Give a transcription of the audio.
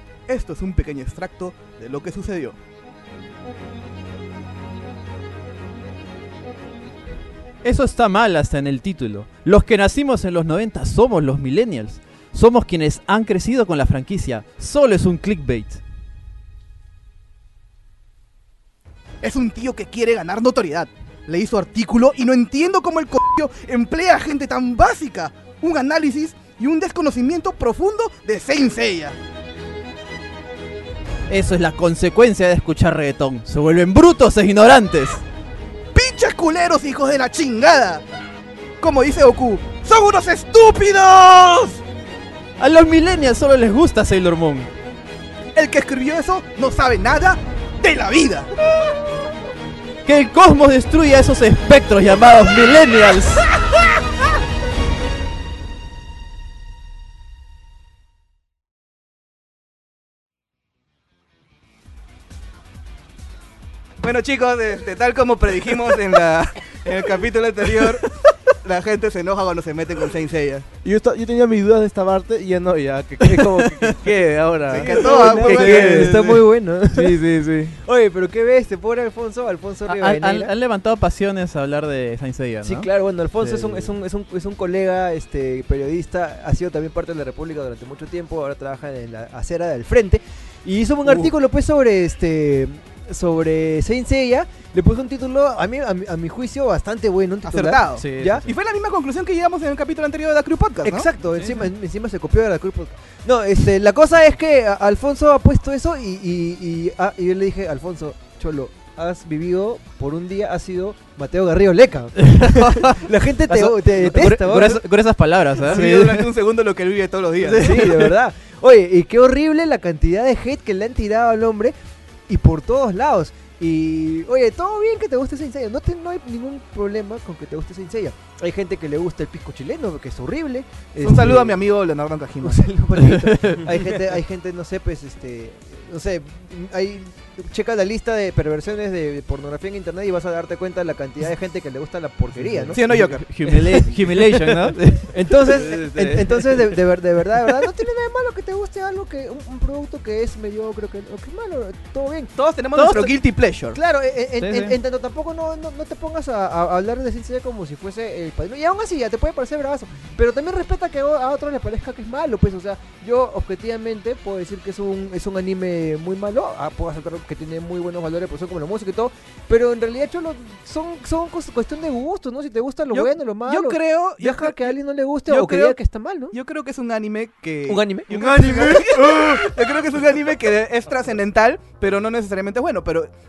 Esto es un pequeño extracto de lo que sucedió. Eso está mal hasta en el título. Los que nacimos en los 90 somos los millennials. Somos quienes han crecido con la franquicia. Solo es un clickbait. Es un tío que quiere ganar notoriedad. Leí su artículo y no entiendo cómo el c emplea a gente tan básica. Un análisis y un desconocimiento profundo de Saint Seiya. Eso es la consecuencia de escuchar reggaetón. Se vuelven brutos e ignorantes. ¡Pinches culeros, hijos de la chingada! Como dice Goku, ¡son unos estúpidos! A los millennials solo les gusta Sailor Moon. El que escribió eso no sabe nada de la vida. Que el cosmos destruya esos espectros llamados millennials. Bueno chicos, este, tal como predijimos en, la, en el capítulo anterior, la gente se enoja cuando se mete con Saint Seiya. Yo, esta- yo tenía mis dudas de esta parte y ya no, ya, que, que como que, que quede ahora. Sí, que todo, Que muy bueno. quede. Está muy bueno. Sí, sí, sí. Oye, pero qué ves, este pobre Alfonso, Alfonso Han, han- Rivadeneira. han levantado pasiones a hablar de Saint Seiya, ¿no? Sí, claro, bueno, Alfonso es, un, Del- es, un, es, un, es un colega este, periodista, ha sido también parte de la República durante mucho tiempo, ahora trabaja en la acera del frente, y hizo un Uh. artículo pues sobre este sobre Saint Seiya, le puso un título, a mí a, mi- a mi juicio, bastante bueno, un titular. Acertado. Sí, ¿Ya? sí, Y fue la misma conclusión que llegamos en el capítulo anterior de la Crew Podcast, ¿no? Exacto, encima, encima se copió de la Cruz Podcast. No, este, la cosa es que a- Alfonso ha puesto eso y, y, y- ah, y yo le dije, Alfonso, Cholo, has vivido por un día, has sido Mateo Garrido Leca. la gente te, Eso- te sí. detesta, Gru- ¿va? e, gruesas- gruesas palabras, ¿eh? Ha sido durante un segundo lo que él vive todos los días. Sí, de verdad. Oye, y qué horrible la cantidad de hate que le han tirado al hombre y por todos lados. Y, oye, todo bien que te guste Saint Seiya. No, te- no hay ningún problema con que te guste Saint Seiya. Hay gente que le gusta el pisco chileno, que es horrible. Un saludo a mi amigo Leonardo Cajino. Un saludo para Víctor. hay gente, hay gente, no sé, pues, este, no sé, hay, checa la lista de perversiones de pornografía en internet y vas a darte cuenta de la cantidad de gente que le gusta la porquería, ¿no? ¿Sí o no, Joker? Humili- humiliation, ¿no? Entonces, en- entonces de, de ver- de verdad, de verdad, no tiene nada de malo que te guste algo que un, un producto que es mediocre, que, o que es malo, todo bien. Todos tenemos Todos nuestro te- guilty pleasure. Claro, en, en- Sí, sí. en- en tanto tampoco no, no, no te pongas a, a hablar de ciencia como si fuese el padrino. Y aún así, ya te puede parecer bravazo. Pero también respeta que o- a otros les parezca que es malo. Pues, o sea, yo objetivamente puedo decir que es un, es un anime muy malo. Ah, puedo aceptar que tiene muy buenos valores, por eso como la música y todo. Pero en realidad, Cholo, son, son cos- cuestión de gusto, ¿no? Si te gusta lo Yo- bueno, lo malo. Yo creo, yo, Deja creo- que a alguien no le guste yo o que creo- diga que está mal, ¿no? yo creo que es un anime que... anime? ¡Ah! Yo creo- yo creo que es un anime que es trascendental, pero no necesariamente es bueno, pero